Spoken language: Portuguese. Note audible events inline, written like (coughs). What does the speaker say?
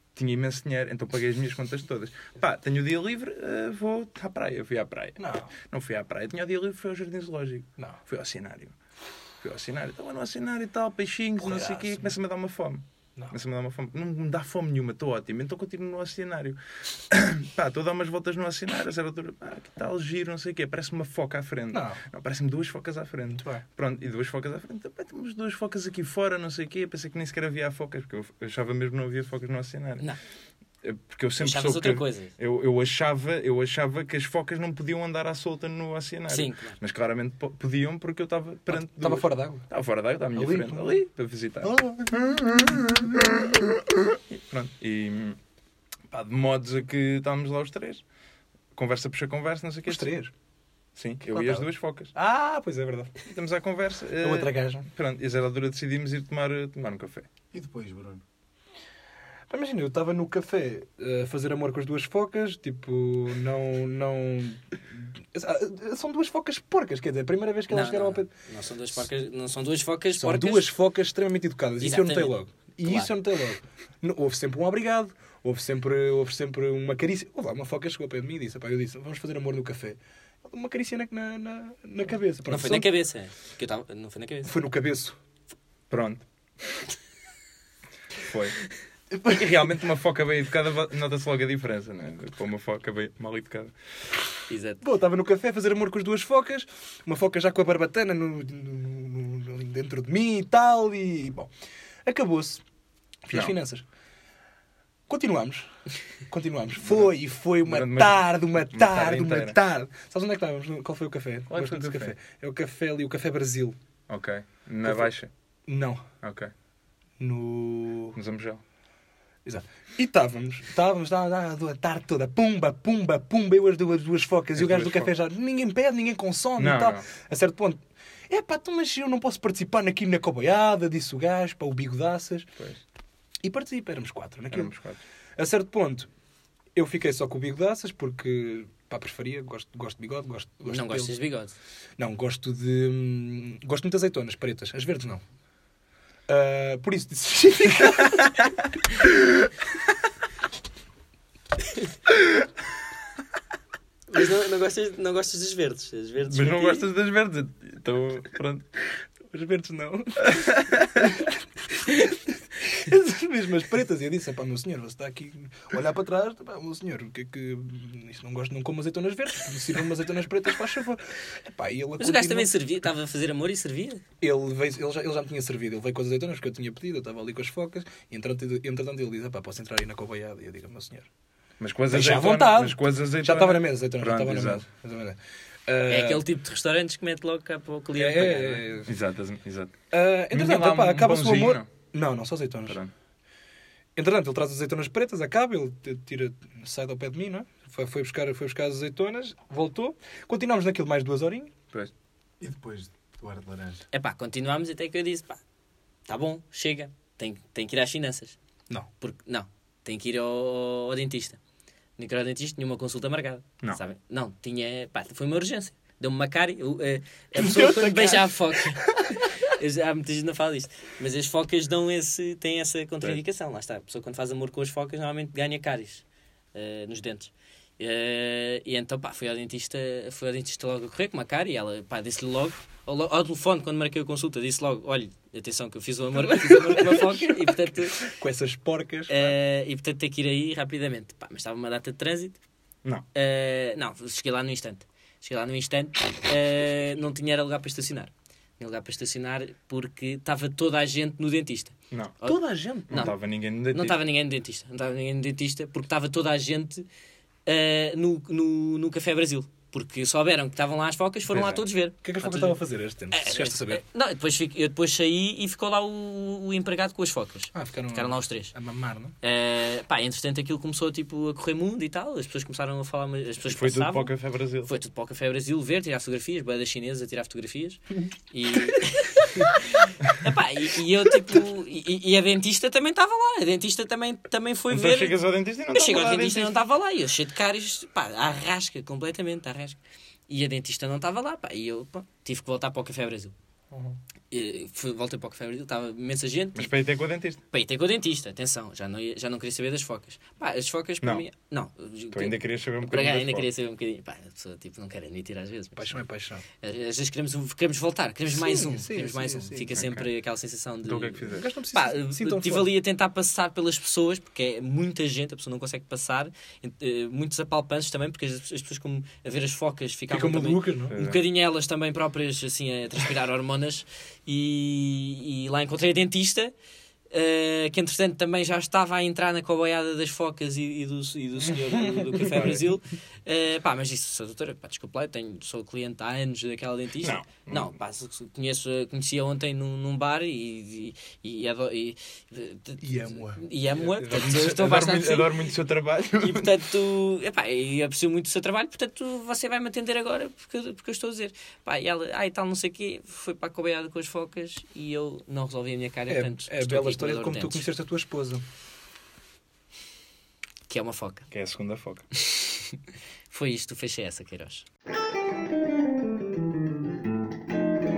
tinha imenso dinheiro, então paguei as minhas contas todas. Pá, tenho o dia livre, eh, vou à praia. Fui à praia. Não. Não fui à praia, tinha o dia livre, fui ao Jardim Zoológico. Não. Fui ao cenário. Fui fui ao cenário, estava no cenário e tal, peixinhos, não sei o quê, Correaço. começa-me a dar uma fome. Não. Começa-me a dar uma fome. Não me dá fome nenhuma, estou ótimo. Então continuo no oceanário. (coughs) Pá, estou a dar umas voltas no oceanário, a certa altura, pá, que tal giro, não sei o quê. Parece uma foca à frente. Não. parece-me duas focas à frente. bem. Pronto, e duas focas à frente. então, Pá, temos duas focas aqui fora, não sei o quê. Pensei que nem sequer havia focas, porque eu achava mesmo que não havia focas no oceanário. Não. Porque eu sempre Achavas soube outra que- coisa. eu, eu, achava, eu achava que as focas não podiam andar à solta no oceanário. Sim, claro. Mas claramente po- podiam porque eu estava perante. Estava duas. fora d'água. Estava fora da água, estava à minha Ali. Ah. frente, ali, para visitar. E Pronto. E. Pá, de modos a que estávamos lá os três. Conversa puxa conversa, não sei o quê. Os três. Sim, eu e as duas focas. Ah, pois é verdade. Estamos à conversa. A eh, É outra gaja. Pronto, e a certa altura decidimos ir tomar, tomar um café. E depois, Bruno? Pá, Imagina, eu estava no café eh, a fazer amor com as duas focas, tipo, não. não... Ah, São duas focas porcas, quer dizer, a primeira vez que elas Não, chegaram não, ao pé. Não são duas focas, não são duas focas São porcas. duas focas extremamente educadas, isso eu notei Exatamente. logo. E Claro. isso eu notei logo. Não- Houve sempre um obrigado, houve sempre, houve sempre uma carícia. Houve lá, uma foca chegou ao pé de mim e disse: "Epá, eu disse, vamos fazer amor no café. Uma carícia na, na, na- na cabeça. Não Pronto, foi são- na cabeça. Que eu tava, não foi na cabeça. Foi no cabeço. (laughs) Pronto. Foi. E realmente uma foca bem educada vo- nota-se logo a diferença, não é? Com uma foca bem mal educada. Exato. Bom, estava no café a fazer amor com as duas focas, uma foca já com a barbatana no- no- no- no- dentro de mim e tal, e bom, acabou-se. Fiz as Não. finanças. (laughs) Continuamos. Continuamos. Foi e foi uma Durante uma- tarde, uma uma tarde tarde, uma inteira. tarde. Sabes onde é que estávamos? Qual foi o café? Qual é que foi o Gosto desse café? É o café ali, o Café Brasil. Ok. Na baixa. Não. Ok. No. No Zambujal. Exato. E estávamos, estávamos lá, lá, lá, a tarde toda, pumba, pumba, pumba, eu as duas, duas focas As e o gajo do duas café já, ninguém pede, ninguém consome Não, e tal. não. A certo ponto, é pá, então, mas eu não posso participar aqui na coboiada, disse o gajo, para o bigodaças. Pois. E participa, éramos quatro naquilo. Éramos quatro. A certo ponto, eu fiquei só com o bigodaças porque, pá, preferia, gosto, gosto de bigode, gosto, gosto Não dele. gostas de bigode. Não, gosto de. hum, gosto muito de azeitonas pretas, as verdes não. Ah, por isso disse. (laughs) Mas não, não, gostas, não gostas dos verdes. Os verdes Mas para não ti- gostas das verdes. Então, pronto. As verdes (laughs) não. Mesmo as pretas, e eu disse: pá, meu senhor, você está aqui a olhar para trás, pá, meu senhor, o que é que. Isto não gosto, não como azeitonas verdes, me sirva umas azeitonas pretas, faz favor. Epá, e ele, a Mas o gajo continuar- também servia, estava a fazer amor e servia. ele, veio, ele, já, ele já me tinha servido, ele veio com as azeitonas que eu tinha pedido, eu estava ali com as focas, e entretanto, entretanto ele diz: pá, posso entrar aí na coboiada? E eu digo: meu senhor, Mas com as deixa à azeitonas- vontade. Mas com as azeitonas- Já estava na mesa, azeitonas, Pronto, já estava na exato. mesa. Mais ou menos. É Ah, aquele tipo de restaurantes que mete logo cá para o é, cliente. pagar, não é? é, é. Exato, exato. Ah, Ninguém entretanto, dá epá, um acaba-se o pãozinho, amor. Não, não, só azeitonas. Pronto. Entretanto, ele traz as azeitonas pretas, acaba, ele t- tira, sai do pé de mim, não é? Foi, foi buscar, foi buscar as azeitonas, voltou. Continuámos naquilo mais duas horinhas. Pois. E depois do ar de laranja? É pá, continuámos até que eu disse, pá, tá bom, chega, tem, tem que ir às finanças. Não. Porque, não, tem que ir ao, ao dentista. No que era ao dentista tinha uma consulta marcada. Não. Sabem? Não, tinha, pá, foi uma urgência. Deu-me uma cara, eu, eh, a pessoa quando beija a foca. (laughs) Eu já- Há muita gente que não fala disto. Mas as focas dão esse, têm essa contraindicação, lá está. A pessoa quando faz amor com as focas normalmente ganha cáries eh, nos dentes. Eh, e então, pá, fui ao dentista, fui ao dentista logo a correr com uma cara e ela, pá, disse-lhe logo, ao, lo- ao telefone, quando marquei a consulta, disse logo: olha, atenção, que eu fiz o amor, (laughs) fiz o amor com uma foca e portanto, Com essas porcas. eh, e portanto tenho que ir aí rapidamente. Pá, mas estava uma data de trânsito. Não. Eh, não, cheguei lá no instante. Cheguei lá no instante, eh, não tinha era lugar para estacionar. Não tinha lugar para estacionar porque estava toda a gente no dentista. Não. Toda a gente. Não Não. estava ninguém no Não dentista. estava ninguém no dentista. Não estava ninguém no dentista porque estava toda a gente eh, no, no, no Café Brasil. Porque souberam que estavam lá as focas, foram Pois lá é. todos ver. O que é que as focas Lá estavam a todos fazer este tempo? ver. Se chegaste a Eh, saber. Não, eu depois, fico- eu depois saí e ficou lá o, o empregado com as focas. Ah, ficaram, Ficaram lá os três. a mamar, não? é? Eh, pá, entretanto aquilo começou tipo, a correr mundo e tal, as pessoas começaram a falar, mas as pessoas Foi tudo para passavam. o Café Brasil. Foi tudo para o Café Brasil ver, tirar fotografias, banda chinesa a tirar (laughs) fotografias. E... (laughs) Epá, e, e eu tipo. E, e a dentista também estava lá. A dentista também, também foi Então ver. chegas ao dentista e não Mas estava chega lá ao dentista e não tá- dentista. estava lá. E eu cheio de caras, pá, arrasca Uhum. completamente, arrasca. E a dentista não estava lá, pá. E eu pá, tive que voltar para o Café Brasil. eh, fui- voltei para o Café Brasil, estava imensa gente. Mas para ir até com o dentista. Pá, e tem com o dentista, atenção, já não, ia- já não queria saber das focas. Pá, as focas para Não. mim. Não, Tu ainda querias saber um Por bocadinho. acaso, das ainda queria fotos. saber um bocadinho. Pá, a pessoa tipo, não quer admitir às vezes. mas- Paixão é paixão. às vezes queremos, um- queremos voltar, queremos mais um. sim, queremos sim, mais um. sim. Fica Ok. sempre aquela sensação de. Então o que é que fizeste? Mas não Pá, precisa- sintam estive fome. ali a tentar passar pelas pessoas, porque é muita gente, a pessoa não consegue passar. eh, Muitos apalpantes também, porque as, as pessoas, como a ver as focas, ficavam Ficam também, malucas, não? é? um bocadinho elas também próprias, assim, a transpirar hormonas. E, e lá encontrei a dentista, eh, que entretanto também já estava a entrar na coboiada das focas e, e do, e do senhor do, do Café Brasil. Eh, pá, mas disse, sou doutora, pá, desculpe lá, eu tenho, sou cliente há anos daquela dentista. Não. Não, pá, se- se- conheço, conhecia ontem num, num bar e. E, e, ado- e, E amo-a. E amo-a, Adoro portanto, muito- estou adoro bastante. assim. muito- feliz. Adoro muito o seu trabalho. (laughs) E portanto, epá, e aprecio muito o seu trabalho, portanto, você vai me atender agora porque, eu- porque eu estou a dizer. Pá, e ela, ai, tal, não sei o quê, foi para a cobeada com as focas e eu não resolvi a minha cara. É, portanto, é a estou bela aqui história de com uma como dor tu dentes, conheceste a tua esposa. Que é uma foca. Que é a segunda foca. Foi isto, fechei essa, Queiroz.